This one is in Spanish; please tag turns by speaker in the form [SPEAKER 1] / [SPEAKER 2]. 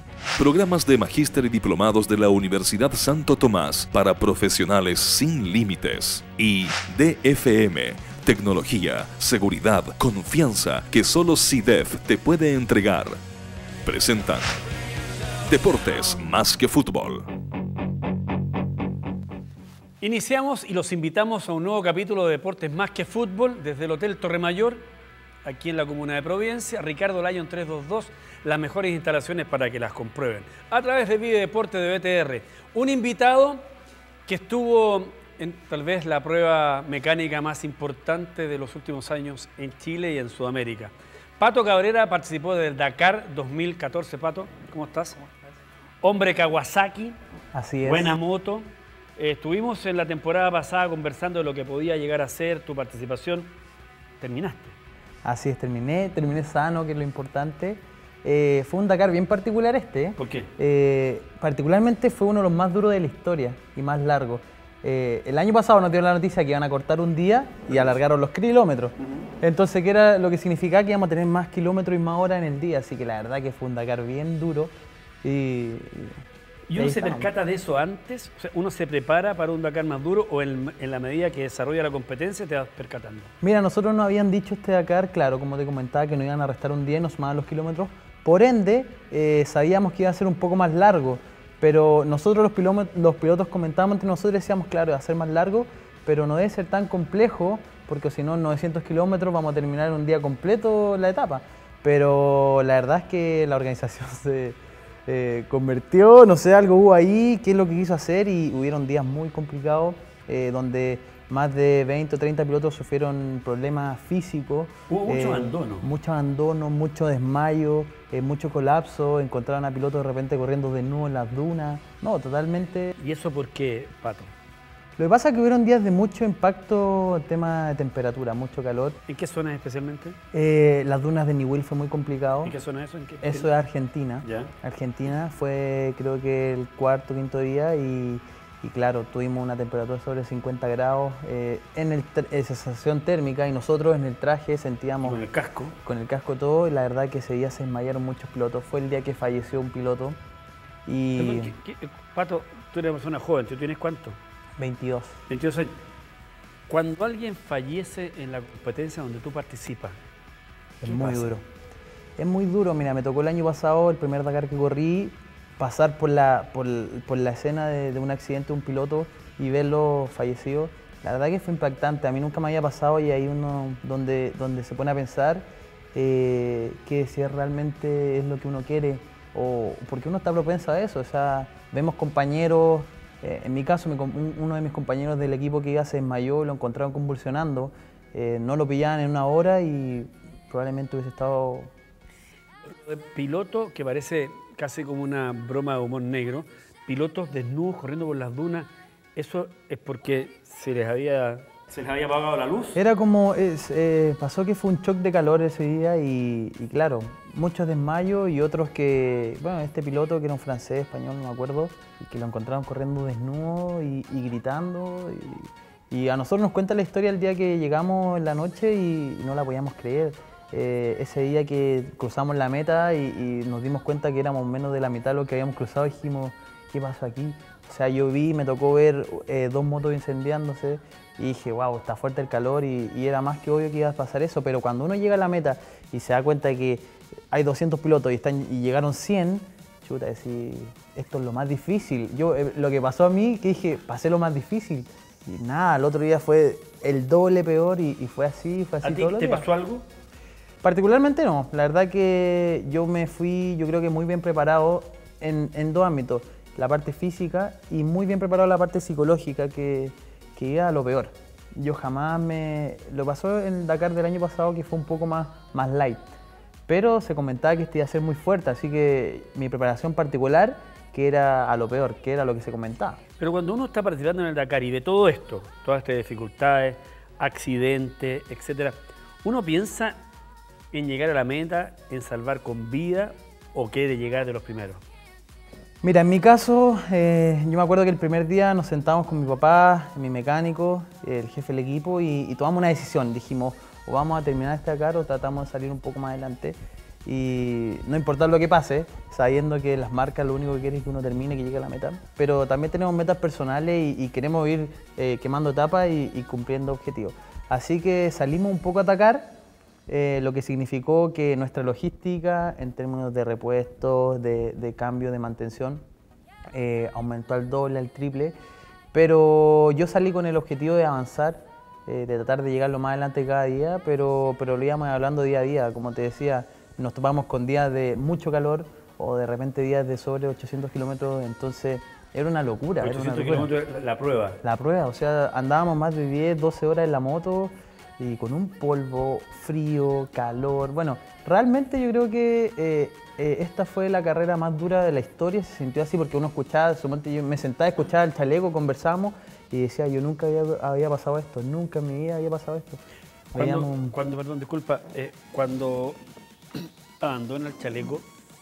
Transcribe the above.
[SPEAKER 1] Programas de magíster y diplomados de la Universidad Santo Tomás para profesionales sin límites. Y DFM, tecnología, seguridad, confianza que solo CIDEF te puede entregar. Presentan Deportes más que fútbol.
[SPEAKER 2] Iniciamos y los invitamos a un nuevo capítulo de Deportes Más que Fútbol desde el Hotel Torre Mayor, aquí en la comuna de Providencia. Ricardo Lyon 322, las mejores instalaciones para que las comprueben. A través de Vive Deporte de BTR. Un invitado que estuvo en tal vez la prueba mecánica más importante de los últimos años en Chile y en Sudamérica. Pato Cabrera participó del Dakar 2014. Pato, ¿cómo estás? Hombre Kawasaki.
[SPEAKER 3] Así es.
[SPEAKER 2] Buena moto. Eh, estuvimos en la temporada pasada conversando de lo que podía llegar a ser tu participación. Terminaste.
[SPEAKER 3] Así es, terminé, terminé sano, que es lo importante. Eh, fue un Dakar bien particular este. ¿eh?
[SPEAKER 2] ¿Por qué?
[SPEAKER 3] Eh, particularmente fue uno de los más duros de la historia y más largo. Eh, el año pasado nos dio la noticia que iban a cortar un día y alargaron los kilómetros. Entonces, ¿qué era lo que significaba? Que íbamos a tener más kilómetros y más horas en el día. Así que la verdad que fue un Dakar bien duro. Y,
[SPEAKER 2] ¿Y uno se percata de eso antes? O sea, ¿Uno se prepara para un Dakar más duro o en, en la medida que desarrolla la competencia te vas percatando?
[SPEAKER 3] Mira, nosotros nos habían dicho este Dakar, claro, como te comentaba, que nos iban a restar un día y nos sumaban los kilómetros. Por ende, eh, sabíamos que iba a ser un poco más largo, pero nosotros los, pilómet- los pilotos comentábamos entre nosotros y decíamos, claro, va a ser más largo, pero no debe ser tan complejo, porque si no, en 900 kilómetros vamos a terminar en un día completo la etapa. Pero la verdad es que la organización se eh, convirtió, no sé, algo hubo ahí, qué es lo que quiso hacer y hubieron días muy complicados eh, donde más de 20 o 30 pilotos sufrieron problemas físicos.
[SPEAKER 2] Hubo mucho
[SPEAKER 3] eh,
[SPEAKER 2] abandono.
[SPEAKER 3] Mucho abandono, mucho desmayo, eh, mucho colapso, encontraron a pilotos de repente corriendo desnudos en las dunas. No, totalmente.
[SPEAKER 2] ¿Y eso por qué, Pato?
[SPEAKER 3] Lo que pasa es que hubieron días de mucho impacto en tema de temperatura, mucho calor.
[SPEAKER 2] ¿En qué zona especialmente?
[SPEAKER 3] Eh, las dunas de Niwil fue muy complicado.
[SPEAKER 2] ¿En qué zona es eso? ¿En qué?
[SPEAKER 3] Eso es Argentina.
[SPEAKER 2] Ya.
[SPEAKER 3] Argentina fue creo que el cuarto, quinto día y, y claro, tuvimos una temperatura sobre 50 grados eh, en el sensación térmica y nosotros en el traje sentíamos
[SPEAKER 2] con el casco.
[SPEAKER 3] con el casco todo y la verdad que ese día se desmayaron muchos pilotos. Fue el día que falleció un piloto y
[SPEAKER 2] Perdón, ¿qué- qué- Pato, tú eres una persona joven, ¿tú tienes cuánto?
[SPEAKER 3] 22.
[SPEAKER 2] 22 años. Cuando alguien fallece en la competencia donde tú participas,
[SPEAKER 3] Es
[SPEAKER 2] ¿Qué
[SPEAKER 3] muy
[SPEAKER 2] pasa?
[SPEAKER 3] duro. Es muy duro. Mira, me tocó el año pasado, el primer Dakar que corrí, pasar por la, por, por la escena de, de un accidente de un piloto y verlo fallecido. La verdad que fue impactante. A mí nunca me había pasado y ahí uno donde, donde se pone a pensar eh, que si realmente es lo que uno quiere o porque uno está propenso a eso. O sea, vemos compañeros, eh, en mi caso mi com- un- uno de mis compañeros del equipo que iba se desmayó, lo encontraron convulsionando, eh, no lo pillaban en una hora y probablemente hubiese estado
[SPEAKER 2] de piloto que parece casi como una broma de humor negro, pilotos desnudos corriendo por las dunas, eso es porque se les había, se les había apagado la luz.
[SPEAKER 3] Era como, es, eh, pasó que fue un shock de calor ese día y, y claro, muchos desmayos y otros que, bueno, este piloto que era un francés, español, no me acuerdo, y que lo encontraron corriendo desnudo y, gritando. Y, a nosotros nos cuenta la historia el día que llegamos en la noche y no la podíamos creer. Eh, ese día que cruzamos la meta y, nos dimos cuenta que éramos menos de la mitad de lo que habíamos cruzado, dijimos, ¿qué pasó aquí? O sea, yo vi, me tocó ver eh, dos motos incendiándose y dije, wow, está fuerte el calor y, y era más que obvio que iba a pasar eso, pero cuando uno llega a la meta y se da cuenta que hay 200 pilotos y, están, y llegaron 100, chuta, decir, esto es lo más difícil. Yo, eh, lo que pasó a mí, que dije, pasé lo más difícil. Y nada, el otro día fue el doble peor y, y fue así, fue así
[SPEAKER 2] ¿A ti
[SPEAKER 3] todos los
[SPEAKER 2] te pasó algo?
[SPEAKER 3] Particularmente no, la verdad que yo me fui, yo creo que muy bien preparado en, en dos ámbitos, la parte física y muy bien preparado la parte psicológica, que, que iba a lo peor. Yo jamás me... Lo pasó en Dakar del año pasado que fue un poco más, más light, pero se comentaba que este iba a ser muy fuerte, así que mi preparación particular, que era a lo peor, que era lo que se comentaba.
[SPEAKER 2] Pero cuando uno está participando en el Dakar y ve todo esto, todas estas dificultades, accidentes, etcétera, uno piensa en llegar a la meta, en salvar con vida o quiere llegar de los primeros.
[SPEAKER 3] Mira, en mi caso, eh, yo me acuerdo que el primer día nos sentamos con mi papá, mi mecánico, el jefe del equipo y, y tomamos una decisión. Dijimos, o vamos a terminar este Dakar o tratamos de salir un poco más adelante. Y no importa lo que pase, sabiendo que las marcas lo único que quieren es que uno termine, que llegue a la meta. Pero también tenemos metas personales y, queremos ir eh, quemando etapas y, cumpliendo objetivos. Así que salimos un poco a atacar, eh, lo que significó que nuestra logística en términos de repuestos, de, cambio, de mantención, eh, aumentó al doble, al triple. Pero yo salí con el objetivo de avanzar, de tratar de llegar lo más adelante cada día, pero, pero lo íbamos hablando día a día, como te decía nos topamos con días de mucho calor o de repente días de sobre 800 kilómetros, entonces era una locura.
[SPEAKER 2] 800 kilómetros la prueba.
[SPEAKER 3] La prueba, o sea, andábamos más de 10, 12 horas en la moto y con un polvo, frío, calor. Bueno, realmente yo creo que eh, eh, esta fue la carrera más dura de la historia, se sintió así porque uno escuchaba, yo me sentaba a escuchar el chaleco, conversamos y decía, yo nunca había, pasado esto, nunca en mi vida había pasado esto.
[SPEAKER 2] Cuando, perdón, disculpa, eh, cuando abandona el chaleco,